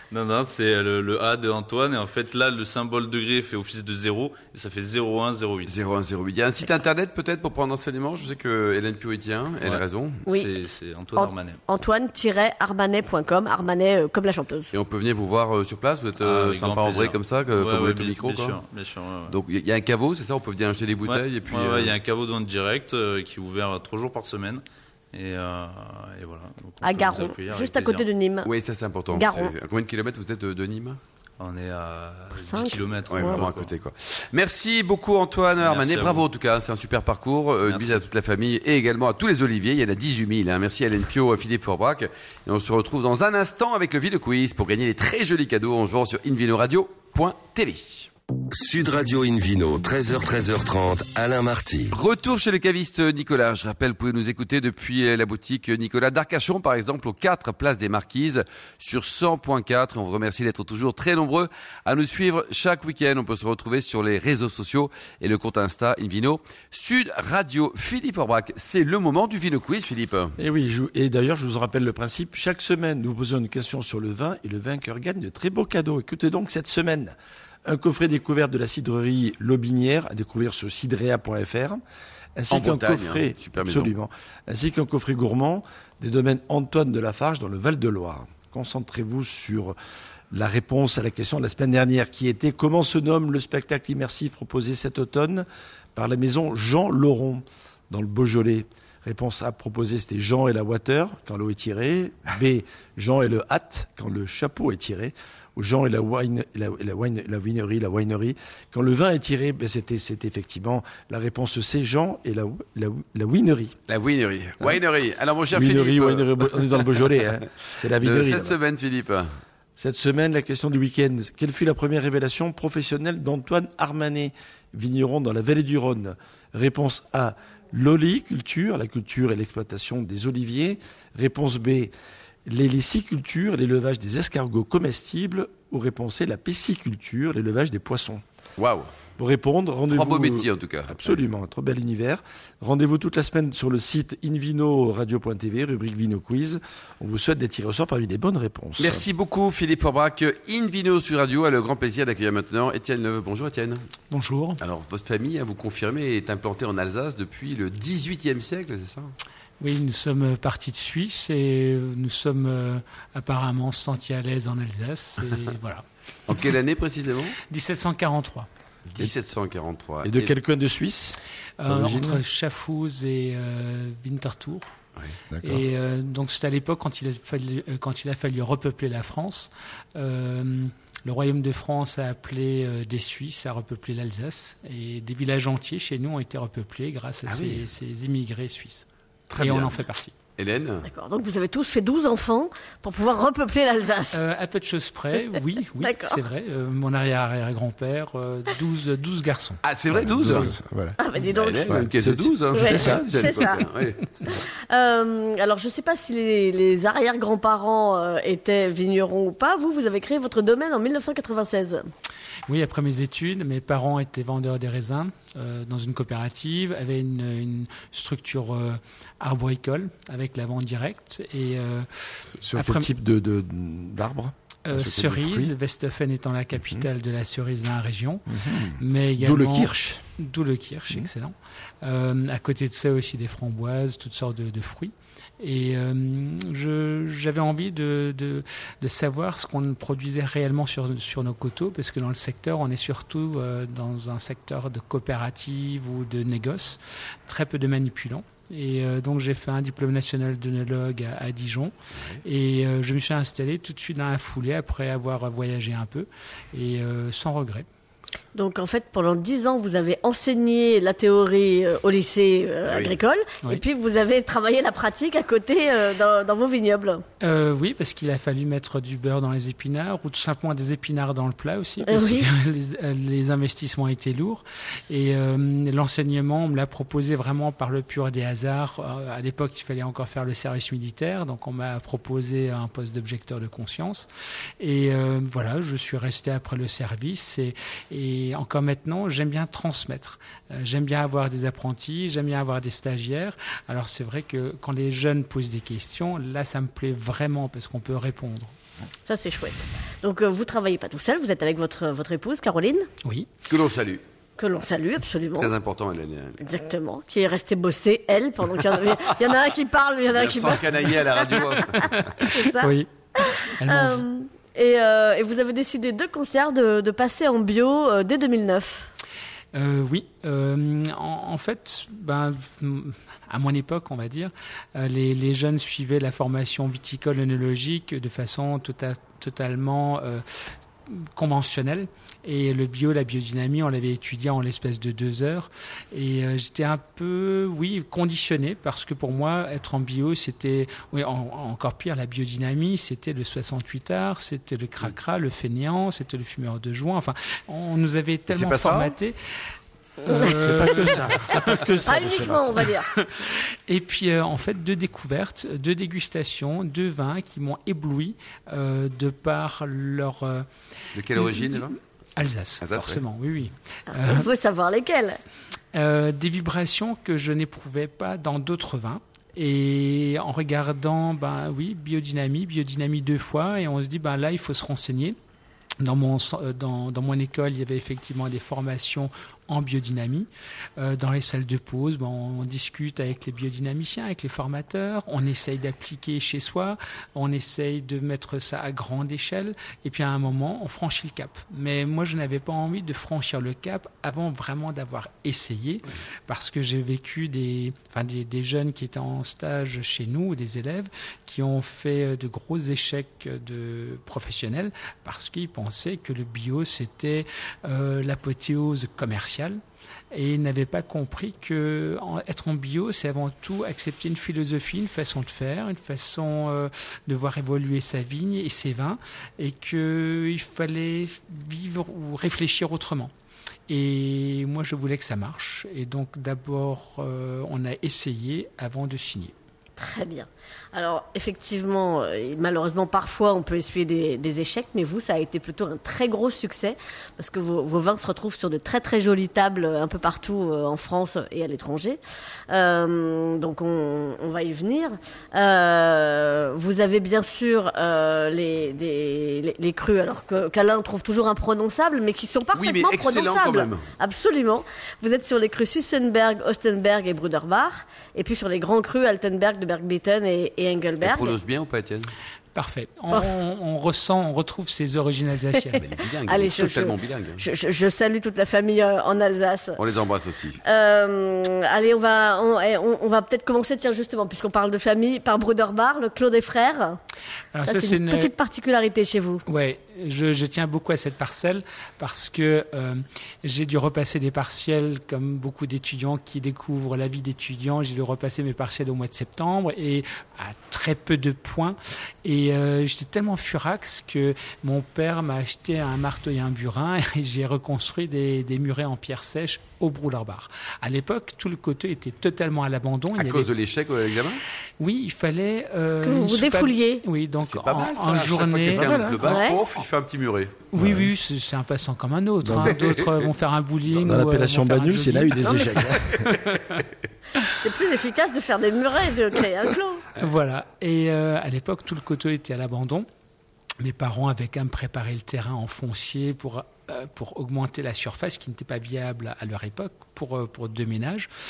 Non, non, c'est euh, le, le A de Antoine. Et en fait, là, le symbole degré fait office de 0. Et ça fait 0108. 0108. Il y a un site internet peut-être pour prendre enseignement. Je sais que Hélène Puritian, elle a Ouais. raison. Oui. C'est- C'est Antoine Ant- Armanet. Antoine-armanet.com, Armanet euh, comme la chanteuse. Et on peut venir vous voir euh, sur place. Vous êtes euh, Ah, avec sympa en grand vrai plaisir. comme ça, que, Ouais, comme vous ouais, êtes au bien- micro. Bien quoi. sûr, bien sûr. ouais, ouais. Donc il y- y a un caveau, c'est ça On peut venir acheter des bouteilles Ouais, et puis. ouais, ouais, euh, il y a un caveau de vente directe euh, qui est ouvert euh, trois jours par semaine. Et, euh, et voilà. Donc, on à peut Garon, vous accueillir juste à avec côté de plaisir. Nîmes. Oui, ça c'est important. Garon. C'est- À combien de kilomètres vous êtes euh, de Nîmes On est à 10 Cinq. km. Ouais, vraiment à côté quoi. Merci beaucoup Antoine Armanet. hein, à Bravo vous. en tout cas, hein, c'est un super parcours. Euh, une Merci. bise à toute la famille et également à tous les oliviers. Il y en a 18 000. hein. Merci à Hélène Pio, à Philippe Forbrac. Et on se retrouve dans un instant avec le Ville Quiz pour gagner les très jolis cadeaux en jouant sur invinoradio.tv. Sud Radio Invino, 13h, 13h30, Alain Marty. Retour chez le caviste Nicolas. Je rappelle, vous pouvez nous écouter depuis euh, la boutique Nicolas d'Arcachon, par exemple, au 4 Place des Marquises, sur 100.4. On vous remercie d'être toujours très nombreux à nous suivre chaque week-end. On peut se retrouver sur les réseaux sociaux et le compte Insta Invino Sud Radio. Philippe Orbach, c'est le moment du Vino Quiz, Philippe. Et Eh oui, je- et d'ailleurs, je vous en rappelle le principe. Chaque semaine, nous vous posons une question sur le vin et le vainqueur gagne de très beaux cadeaux. Écoutez donc cette semaine. Un coffret découverte de la cidrerie Lobinière à découvrir sur cidrea.fr. En Ainsi qu'un Bretagne, coffret, hein, super maison. absolument, ainsi qu'un coffret gourmand des domaines Antoine de Lafarge dans le Val-de-Loire. Concentrez-vous sur la réponse à la question de la semaine dernière qui était comment se nomme le spectacle immersif proposé cet automne par la maison Jean Laurent dans le Beaujolais Réponse A proposée, c'était Jean et la water quand l'eau est tirée. B, Jean et le hat quand le chapeau est tiré. Ou Jean et la wine, et la, et la wine, la winery, la winery quand le vin est tiré. Ben, c'était, c'était effectivement la réponse C, Jean et la, la, la winery. La winery. Hein Winery. Alors, mon cher Winery, Philippe. winery, on est dans le Beaujolais, hein. c'est la euh, winery. cette là-bas. semaine, Philippe. Cette semaine, la question du week-end. Quelle fut la première révélation professionnelle d'Antoine Armanet, vigneron dans la vallée du Rhône Réponse A. L'oléiculture, la culture et l'exploitation des oliviers. Réponse B. Les lessicultures, l'élevage des escargots comestibles. Ou réponse C. La pisciculture, l'élevage des poissons. Waouh. Pour répondre, Trois rendez-vous. beaux métiers, en tout cas. Absolument, un trop bel univers. Rendez-vous toute la semaine sur le site invino-radio.tv, rubrique Vino Quiz. On vous souhaite des tirs au sort parmi des bonnes réponses. Merci beaucoup, Philippe Forbrac. Invino sur Radio a le grand plaisir d'accueillir maintenant Étienne Neveu. Bonjour, Étienne. Bonjour. Alors, votre famille, hein, vous confirmez, est implantée en Alsace depuis le XVIIIe siècle, c'est ça Oui, nous sommes partis de Suisse et nous sommes euh, apparemment sentis à l'aise en Alsace. Et voilà. En quelle année précisément 1743. 1743. Et de quel coin de Suisse euh, Origine entre Schaffhouse et euh, Winterthur. D'accord. Et euh, donc c'était à l'époque quand il a fallu, euh, quand il a fallu repeupler la France. Euh, le royaume de France a appelé euh, des Suisses à repeupler l'Alsace et des villages entiers chez nous ont été repeuplés grâce à Ah ces, oui. ces immigrés suisses. Très et bien. on en fait partie. Hélène D'accord. Donc vous avez tous fait 12 enfants pour pouvoir repeupler l'Alsace. Euh, à peu de choses près, oui, oui, D'accord. c'est vrai. Euh, mon arrière-arrière-grand-père, euh, 12, 12 garçons. Ah, c'est vrai, 12 Voilà. Ah, bah, dis donc. Hélène, une caisse C'est- de 12, hein, Ouais, c'était ça c'est ça. ouais. Euh, alors je sais pas si les, les arrière-grands-parents euh, étaient vignerons ou pas. Vous, vous avez créé votre domaine en 1996. Oui, après mes études, mes parents étaient vendeurs des raisins euh, dans une coopérative, avaient une, une structure euh, arboricole avec la vente directe et euh, Sur Après- quel type de, de- d'arbre euh, Parce que c'est Ah, des cerise, fruits. Mhm. Westhofen étant la capitale de la cerise dans la région, mais également D'où le kirsch. Mhm. D'où le kirsch, excellent. Euh, à côté de ça aussi des framboises, toutes sortes de, de fruits. Et euh, je- j'avais envie de, de, de savoir ce qu'on produisait réellement sur, sur nos coteaux, parce que dans le secteur, on est surtout euh, dans un secteur de coopérative ou de négoce, très peu de manipulants. Et euh, donc j'ai fait un diplôme national d'œnologue à, à Dijon et euh, je me suis installé tout de suite dans la foulée après avoir voyagé un peu et euh, sans regret. Donc en fait, pendant 10 ans, vous avez enseigné la théorie euh, au lycée euh, Ah oui. agricole, Oui. et puis vous avez travaillé la pratique à côté euh, dans, dans vos vignobles. Euh, oui, parce qu'il a fallu mettre du beurre dans les épinards, ou tout simplement des épinards dans le plat aussi, Eh parce oui. que les, euh, les investissements étaient lourds. Et euh, l'enseignement, on me l'a proposé vraiment par le pur des hasards. Euh, à l'époque, il fallait encore faire le service militaire, donc on m'a proposé un poste d'objecteur de conscience. Et euh, voilà, je suis resté après le service. Et, et encore maintenant, j'aime bien transmettre. Euh, j'aime bien avoir des apprentis, j'aime bien avoir des stagiaires. Alors c'est vrai que quand les jeunes posent des questions, là ça me plaît vraiment parce qu'on peut répondre. Ça, c'est chouette. Donc euh, vous travaillez pas tout seul, vous êtes avec votre, votre épouse, Caroline, Oui, Que l'on salue. que l'on salue absolument. Très important, Hélène. Exactement, qui est restée bosser, elle, pendant qu'il y en avait. Il y en a un qui parle, il y en a un qui Sans bosse. canailler à la radio. c'est ça oui. Elle m'envie. Euh, et, euh, et vous avez décidé deux concerts de, de passer en bio euh, dès 2009. Euh, oui, euh, en, en fait, ben, mm, à mon époque, on va dire, euh, les, les jeunes suivaient la formation viticole œnologique de façon tota- totalement euh, conventionnelle. Et le bio, la biodynamie, on l'avait étudié en l'espace de deux heures. Et euh, j'étais un peu, oui, conditionné, parce que pour moi, être en bio, c'était, oui, en- encore pire, la biodynamie, c'était le 68 art, c'était le cracra, le fainéant, c'était le fumeur de joint. Enfin, on nous avait tellement pas ça formaté. C'est Euh, pas que ça. C'est pas que ça. Pas monsieur uniquement, on va dire. Et puis, euh, en fait, deux découvertes, deux dégustations, deux vins qui m'ont ébloui euh, de par leur euh, De quelle origine là Alsace, Alsace, forcément, oui, oui. Il faut savoir lesquels. Euh, des vibrations que je n'éprouvais pas dans d'autres vins. Et en regardant, ben oui, biodynamie, biodynamie deux fois, et on se dit, ben là, il faut se renseigner. Dans mon, s- euh, dans, dans mon école, il y avait effectivement des formations en biodynamie. Euh, dans les salles de pause, ben, on, discute avec les biodynamiciens, avec les formateurs, on essaye d'appliquer chez soi, on essaye de mettre ça à grande échelle, et puis à un moment, on franchit le cap. Mais moi, je n'avais pas envie de franchir le cap avant vraiment d'avoir essayé, parce que j'ai vécu des, enfin, des, des jeunes qui étaient en stage chez nous, des élèves, qui ont fait euh, de gros échecs euh, de professionnels, parce qu'ils pensaient que le bio, c'était euh, l'apothéose commerciale et n'avaient pas compris que en- être en bio, c'est avant tout accepter une philosophie, une façon de faire, une façon euh, de voir évoluer sa vigne et ses vins, et qu'il fallait vivre ou réfléchir autrement. Et moi, je voulais que ça marche. Et donc, d'abord, euh, on a essayé avant de signer. Très bien. Alors, effectivement, euh, et malheureusement, parfois, on peut essuyer des, des échecs, mais vous, ça a été plutôt un très gros succès, parce que vos, vos vins se retrouvent sur de très, très jolies tables euh, un peu partout euh, en France et à l'étranger. Euh, donc, on, on va y venir. Euh, vous avez bien sûr euh, les, des- les, les crus, alors que- qu'Alain trouve toujours imprononçables, mais qui sont Oui, mais parfaitement excellent quand prononçables. même. Absolument. Vous êtes sur les crus Sussenberg, Ostenberg et Bruderbach, et puis sur les grands crus Altenberg, de Bergbitten et, et Tu Engelberg. prononces bien ou pas, Étienne Parfait. On, Oh. on- on ressent, on retrouve ces origines alsaciennes. Elle est bilingue, Allez, elle est je- totalement bilingue. hein. Je, je- je salue toute la famille euh, en Alsace. On les embrasse aussi. Euh, allez, on va, on, eh, on- on va peut-être commencer, tiens, justement, puisqu'on parle de famille, par Bruderbach, le clos des frères. Ah, Alors, Ça, c'est une petite particularité chez vous. Ouais, je, je tiens beaucoup à cette parcelle parce que euh, j'ai dû repasser des partiels comme beaucoup d'étudiants qui découvrent la vie d'étudiant. J'ai dû repasser mes partiels au mois de septembre et à très peu de points. Et euh, j'étais tellement furax que mon père m'a acheté un marteau et un burin et j'ai reconstruit des, des murets en pierre sèche au Broullard-Bar. À l'époque, tout le côté était totalement à l'abandon. Il À y avait- cause de l'échec ou de l'examen Oui, il fallait... euh, Que vous une vous soupape- défouliez. Oui, donc C'est en, pas mal. ça. en À chaque fois que journée... quelqu'un loupe le bac, Ouais. pof, il fait un petit muret. Oui, oui, c'est c'est un passant comme un autre. hein. D'autres euh, vont faire un bowling. Dans ou, euh, l'appellation vont faire un Bagnul, c'est là eu jogging. des Non, mais échecs. C'est plus efficace de faire des murets, de créer un clos. Voilà. Et euh, à l'époque, tout le coteau était à l'abandon. Mes parents avaient quand même préparé le terrain en foncier pour, euh, pour augmenter la surface qui n'était pas viable à- à leur époque pour, euh, pour deux ménages.